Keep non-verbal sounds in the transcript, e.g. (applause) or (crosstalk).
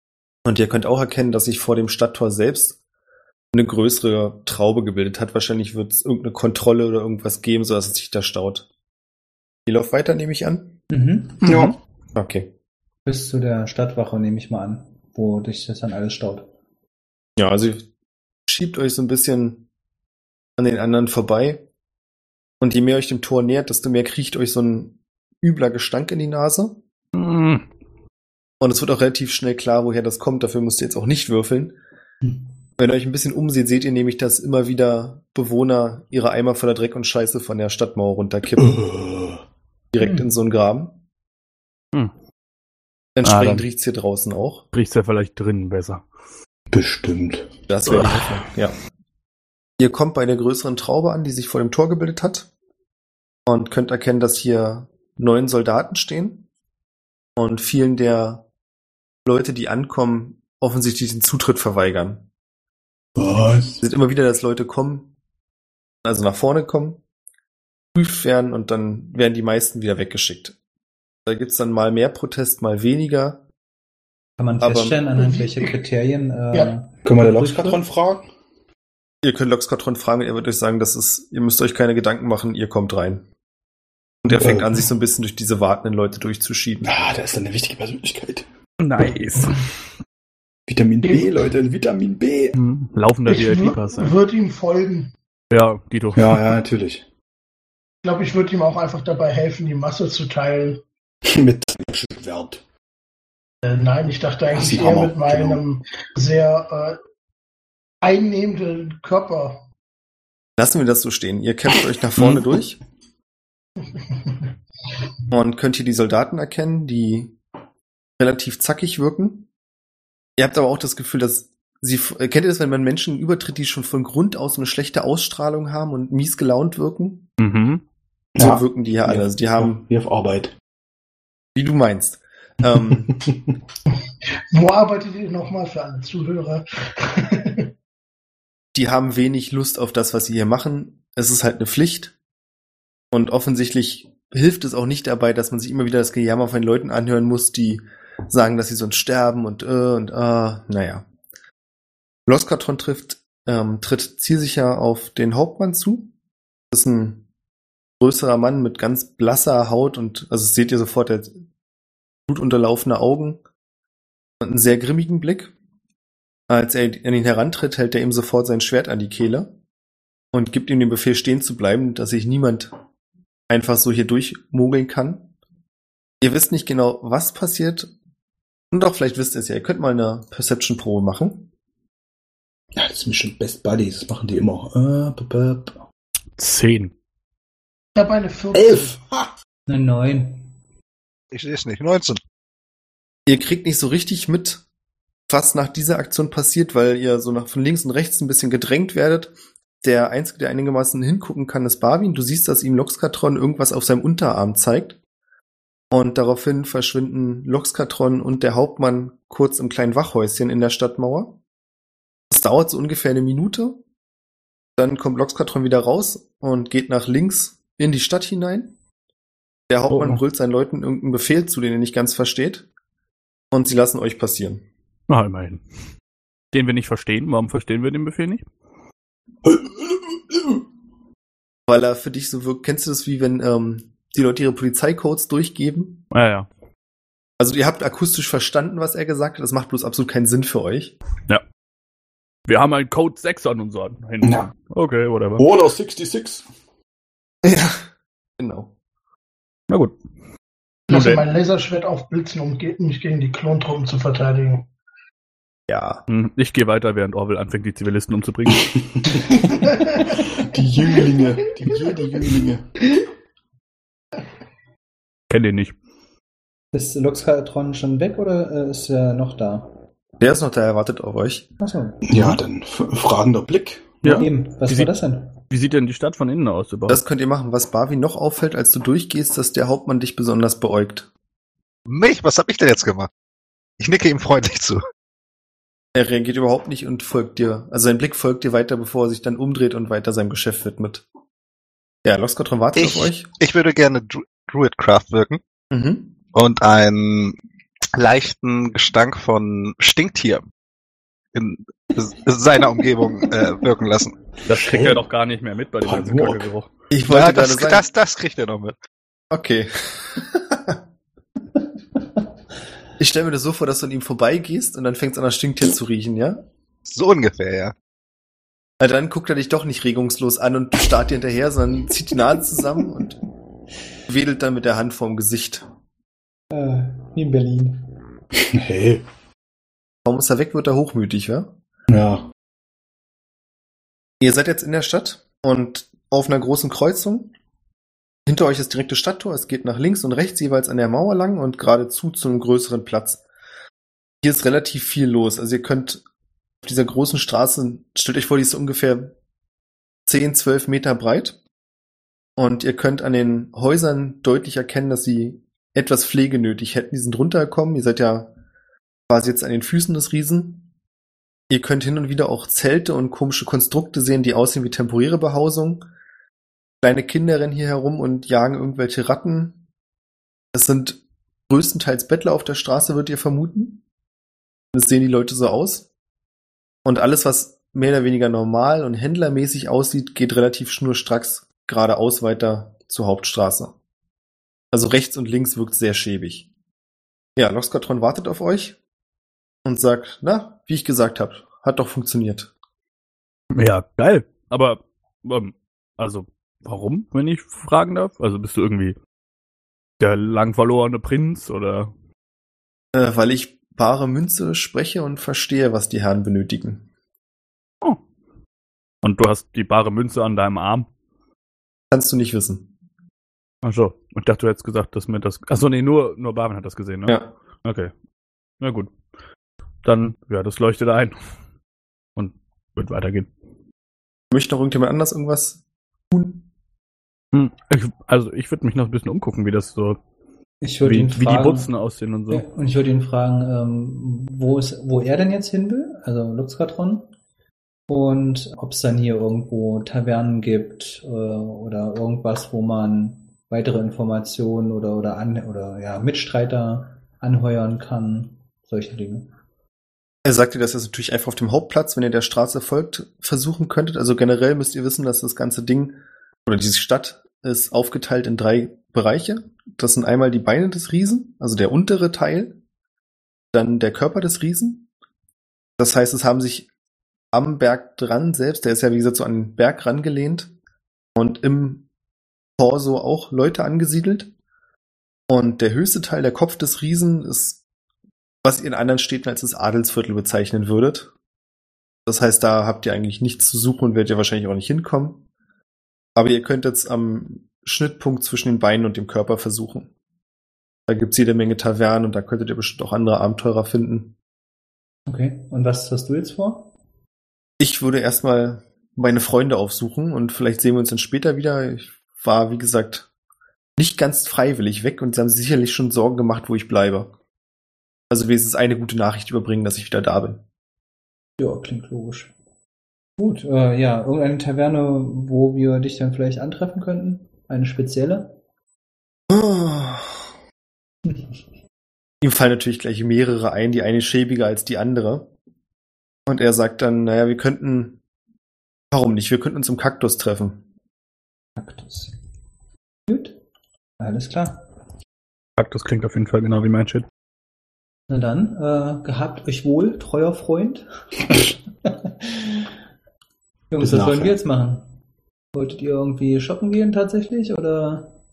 Und ihr könnt auch erkennen, dass sich vor dem Stadttor selbst eine größere Traube gebildet hat. Wahrscheinlich wird es irgendeine Kontrolle oder irgendwas geben, sodass es sich da staut. Ihr lauft weiter, nehme ich an? Mhm. Ja. Okay. Bis zu der Stadtwache nehme ich mal an, wo dich das dann alles staut. Ja, also ihr schiebt euch so ein bisschen an den anderen vorbei. Und je mehr euch dem Tor nähert, desto mehr kriecht euch so ein übler Gestank in die Nase. Mm. Und es wird auch relativ schnell klar, woher das kommt. Dafür müsst ihr jetzt auch nicht würfeln. Hm. Wenn ihr euch ein bisschen umseht, seht ihr nämlich, dass immer wieder Bewohner ihre Eimer voller Dreck und Scheiße von der Stadtmauer runterkippen. (laughs) Äh, direkt in so einen Graben. Hm. Ah, dann- Entsprechend riecht's hier draußen auch. Riecht's ja vielleicht drinnen besser. Bestimmt. Das wäre die Hoffnung, ja. Ihr kommt bei der größeren Traube an, die sich vor dem Tor gebildet hat. Und könnt erkennen, dass hier neun Soldaten stehen. Und vielen der Leute, die ankommen, offensichtlich den Zutritt verweigern. Was? Es ist immer wieder, dass Leute kommen, also nach vorne kommen, prüft werden und dann werden die meisten wieder weggeschickt. Da gibt's dann mal mehr Protest, mal weniger. Kann man Aber- feststellen, anhand welcher Kriterien äh, Ja. Können wir der Lokskatron fragen? Ihr könnt Loxkatron fragen und er wird euch sagen, das ist, ihr müsst euch keine Gedanken machen, ihr kommt rein. Und er fängt an, sich so ein bisschen durch diese wartenden Leute durchzuschieben. Ah, da ist eine wichtige Persönlichkeit. Nice. Vitamin B, Leute, Vitamin B. Hm, Laufender Ich VIP-Pass. ja. würde ihm folgen. Ja, Dito. Ja, ja, natürlich. (laughs) Ich glaube, ich würde ihm auch einfach dabei helfen, die Masse zu teilen. Mit Schwert. Äh, nein, ich dachte Ach, genau. eigentlich die eher Hammer, mit meinem sehr äh, einnehmenden Körper. Lassen wir das so stehen. Ihr kämpft euch nach (laughs) vorne durch und könnt hier die Soldaten erkennen, die relativ zackig wirken. Ihr habt aber auch das Gefühl, dass sie, kennt ihr das, wenn man Menschen übertritt, die schon von Grund aus eine schlechte Ausstrahlung haben und mies gelaunt wirken? Mhm. So Ja. wirken die hier alle. Also die haben, Wir auf Arbeit. (laughs) wie du meinst. Ähm, Wo arbeitet ihr nochmal für alle Zuhörer? die haben wenig Lust auf das, was sie hier machen. Es ist halt eine Pflicht. Und offensichtlich hilft es auch nicht dabei, dass man sich immer wieder das Gejammer von den Leuten anhören muss, die sagen, dass sie sonst sterben und äh und ah, naja. Loskatron trifft, ähm, tritt zielsicher auf den Hauptmann zu. Das ist ein größerer Mann mit ganz blasser Haut und, also das seht ihr sofort, der hat blutunterlaufene Augen und einen sehr grimmigen Blick. Als er an ihn herantritt, hält er ihm sofort sein Schwert an die Kehle und gibt ihm den Befehl, stehen zu bleiben, dass sich niemand einfach so hier durchmogeln kann. Ihr wisst nicht genau, was passiert. Und doch, vielleicht wisst ihr es ja. Ihr könnt mal eine Perception-Probe machen. Ja, das sind schon Best Buddies, das machen die immer. Äh, bup, bup. Zehn. Ich habe eine 14. Elf! Ha! eine 9. Ich sehe es nicht. 19. Ihr kriegt nicht so richtig mit, was nach dieser Aktion passiert, weil ihr so nach von links und rechts ein bisschen gedrängt werdet. Der Einzige, der einigermaßen hingucken kann, ist Barwin. Du siehst, dass ihm Loxkatron irgendwas auf seinem Unterarm zeigt. Und daraufhin verschwinden Loxkatron und der Hauptmann kurz im kleinen Wachhäuschen in der Stadtmauer. Es dauert so ungefähr eine Minute. Dann kommt Loxkatron wieder raus und geht nach links in die Stadt hinein. Der Hauptmann Oh. brüllt seinen Leuten irgendeinen Befehl zu, den er nicht ganz versteht. Und sie lassen euch passieren. Na, immerhin. Den wir nicht verstehen. Warum verstehen wir den Befehl nicht? Weil er für dich so wirkt. Kennst du das wie wenn ähm, die Leute ihre Polizeicodes durchgeben? Ja, Ah, ja. Also ihr habt akustisch verstanden, was er gesagt hat. Das macht bloß absolut keinen Sinn für euch. Wir haben einen Code 6 an uns an. Ja. Okay, whatever. Order 66. Ja. Genau. Na gut. Ich lasse Nun mein Laserschwert aufblitzen, um ge- mich gegen die Klontruppen zu verteidigen. (laughs) Ja. Hm, Ich gehe weiter, während Orwell anfängt, die Zivilisten umzubringen. Die Jünglinge. Die Jedi-Jünglinge. Kenn den nicht. Ist Luxatron schon weg oder äh, ist er noch da? Der ist noch da, er wartet auf euch. Achso, Ja, dann f- fragender Blick. Ja. eben. Was Sie- war das denn? Wie sieht denn die Stadt von innen aus überhaupt? Das könnt ihr machen. Was Barwin noch auffällt, als du durchgehst, dass der Hauptmann dich besonders beäugt. Mich? Was habe ich denn jetzt gemacht? Ich nicke ihm freundlich zu. Er reagiert überhaupt nicht und folgt dir. Also sein Blick folgt dir weiter, bevor er sich dann umdreht und weiter seinem Geschäft widmet. Ja, Loskotron wartet Ich- auf euch. Ich würde gerne Dru Druidcraft wirken Mhm. und einen leichten Gestank von Stinktier in seiner Umgebung äh, wirken lassen. Das kriegt er doch gar nicht mehr mit bei dem Boah, ganzen Murk. Kackegeruch. Ich wollte Ja, das, gerade sagen. das, das kriegt er noch mit. Okay. (laughs) ich stelle mir das so vor, dass du an ihm vorbeigehst und dann fängst an, das Stinktier zu riechen, ja? So ungefähr, ja. Na dann guckt er dich doch nicht regungslos an und starrt dir hinterher, sondern zieht die Nase zusammen und wedelt dann mit der Hand vorm Gesicht. Äh, wie in Berlin. Hey. Kaum ist er weg, wird er hochmütig, ja? Ja. Ihr seid jetzt in der Stadt und auf einer großen Kreuzung. Hinter euch ist direkt das Stadttor. Es geht nach links und rechts jeweils an der Mauer lang und geradezu zu einem größeren Platz. Hier ist relativ viel los. Also ihr könnt auf dieser großen Straße, stellt euch vor, die ist ungefähr 10, 12 Meter breit. Und ihr könnt an den Häusern deutlich erkennen, dass sie etwas Pflege nötig hätten. Die sind runtergekommen. Ihr seid ja quasi jetzt an den Füßen des Riesen. Ihr könnt hin und wieder auch Zelte und komische Konstrukte sehen, die aussehen wie temporäre Behausung. Kleine Kinder rennen hier herum und jagen irgendwelche Ratten. Es sind größtenteils Bettler auf der Straße, würdet ihr vermuten. Das sehen die Leute so aus. Und alles, was mehr oder weniger normal und händlermäßig aussieht, geht relativ schnurstracks geradeaus weiter zur Hauptstraße. Also rechts und links wirkt sehr schäbig. Ja, Loxcatron wartet auf euch und sagt, na, wie ich gesagt habe, hat doch funktioniert. Ja, geil. Aber, ähm, also, warum, wenn ich fragen darf? Also bist du irgendwie der lang verlorene Prinz oder? Äh, weil ich bare Münze spreche und verstehe, was die Herren benötigen. Und du hast die bare Münze an deinem Arm? Kannst du nicht wissen. Achso, ich dachte, du hättest gesagt, dass mir das. Achso, nee, nur, nur Barwin hat das gesehen, ne? Ja. Okay. Na gut. Dann, ja, das leuchtet ein. Und wird weitergehen. Möchte noch irgendjemand anders irgendwas? Hm. Ich, also, ich würde mich noch ein bisschen umgucken, wie das so. Ich würde Wie, ihn wie fragen, die Butzen aussehen und so. Ja, und ich würde ihn fragen, ähm, wo, ist, wo er denn jetzt hin will, also Luxkatron. Und ob es dann hier irgendwo Tavernen gibt äh, oder irgendwas, wo man weitere Informationen oder oder an oder ja Mitstreiter anheuern kann, solche Dinge. Er sagte, dass ihr es natürlich einfach auf dem Hauptplatz, wenn ihr der Straße folgt, versuchen könntet. Also generell müsst ihr wissen, dass das ganze Ding oder diese Stadt ist aufgeteilt in drei Bereiche. Das sind einmal die Beine des Riesen, also der untere Teil, dann der Körper des Riesen. Das heißt, es haben sich am Berg dran selbst, der ist ja wie gesagt so an den Berg rangelehnt und im Torso auch Leute angesiedelt. Und der höchste Teil, der Kopf des Riesen, ist was ihr in anderen Städten als das Adelsviertel bezeichnen würdet. Das heißt, da habt ihr eigentlich nichts zu suchen und werdet ihr wahrscheinlich auch nicht hinkommen. Aber ihr könnt jetzt am Schnittpunkt zwischen den Beinen und dem Körper versuchen. Da gibt's jede Menge Tavernen und da könntet ihr bestimmt auch andere Abenteurer finden. Okay. Und was hast du jetzt vor? Ich würde erstmal meine Freunde aufsuchen und vielleicht sehen wir uns dann später wieder. Ich war, wie gesagt, nicht ganz freiwillig weg und sie haben sich sicherlich schon Sorgen gemacht, wo ich bleibe. Also wenigstens eine gute Nachricht überbringen, dass ich wieder da bin. Ja, klingt logisch. Gut, äh, ja, irgendeine Taverne, wo wir dich dann vielleicht antreffen könnten? Eine spezielle? Ihm Oh. fallen natürlich gleich mehrere ein, die eine schäbiger als die andere. Und er sagt dann, naja, wir könnten. Warum nicht? Wir könnten uns im Kaktus treffen. Kaktus. Gut. Alles klar. Das klingt auf jeden Fall genau wie mein Shit. Na dann, äh, gehabt euch wohl, treuer (laughs) Freund. Jungs, Bis was wollen nachher. wir jetzt machen? Wolltet ihr irgendwie shoppen gehen tatsächlich oder